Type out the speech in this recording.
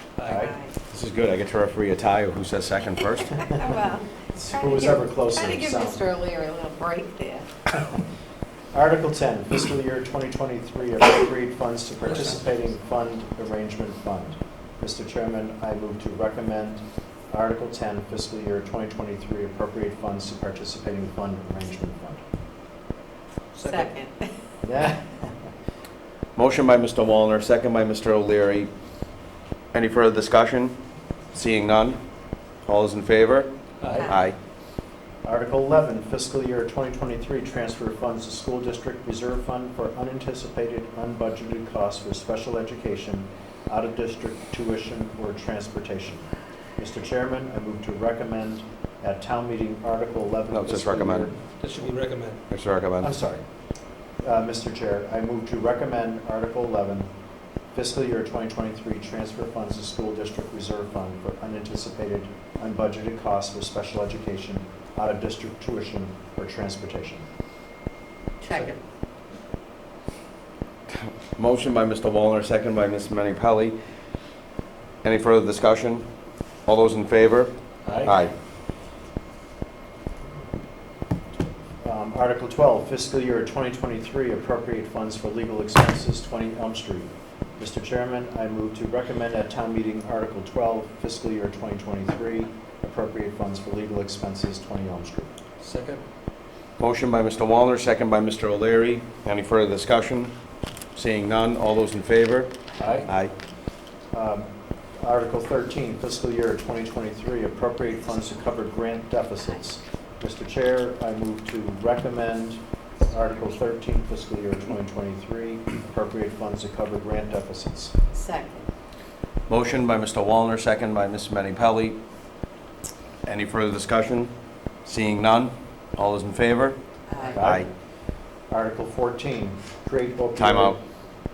Aye. This is good, I get to referee a tie of who says second first. Well, Who was ever closer? Trying to give so. Mr. O'Leary a little break there. Article 10, fiscal year 2023, appropriate funds to participating fund arrangement fund. Mr. Chairman, I move to recommend Article 10, fiscal year 2023, appropriate funds to participating fund arrangement fund. Second. Yeah. Motion by Mr. Wallner, second by Mr. O'Leary. Any further discussion? Seeing none, all those in favor? Aye. Aye. Article 11, fiscal year 2023, transfer funds to school district reserve fund for unanticipated, unbudgeted costs for special education, out-of-district tuition, or transportation. Mr. Chairman, I move to recommend at town meeting Article 11. No, just fiscal year- recommend. That should be recommended. Mr. Arkabon. I'm sorry. Uh, Mr. Chair, I move to recommend Article 11, fiscal year 2023, transfer funds to school district reserve fund for unanticipated, unbudgeted costs for special education, out-of-district tuition, or transportation. Second. Motion by Mr. Wallner, second by Ms. Menni-Pelli. Any further discussion? All those in favor? Um, Article 12, fiscal year 2023, appropriate funds for legal expenses, 20 Elm Street. Mr. Chairman, I move to recommend at town meeting Article 12, fiscal year 2023, appropriate funds for legal expenses, 20 Elm Street. Second. Motion by Mr. Wallner, second by Mr. O'Leary. Any further discussion? Seeing none, all those in favor? Aye. Aye. Um, Article 13, fiscal year 2023, appropriate funds to cover grant deficits. Mr. Chair, I move to recommend Article 13, fiscal year 2023, appropriate funds to cover grant deficits. Second. Motion by Mr. Wallner, second by Ms. Menni-Pelli. Any further discussion? Seeing none, all those in favor? Aye. Aye. Article 14, create opioid. Time out.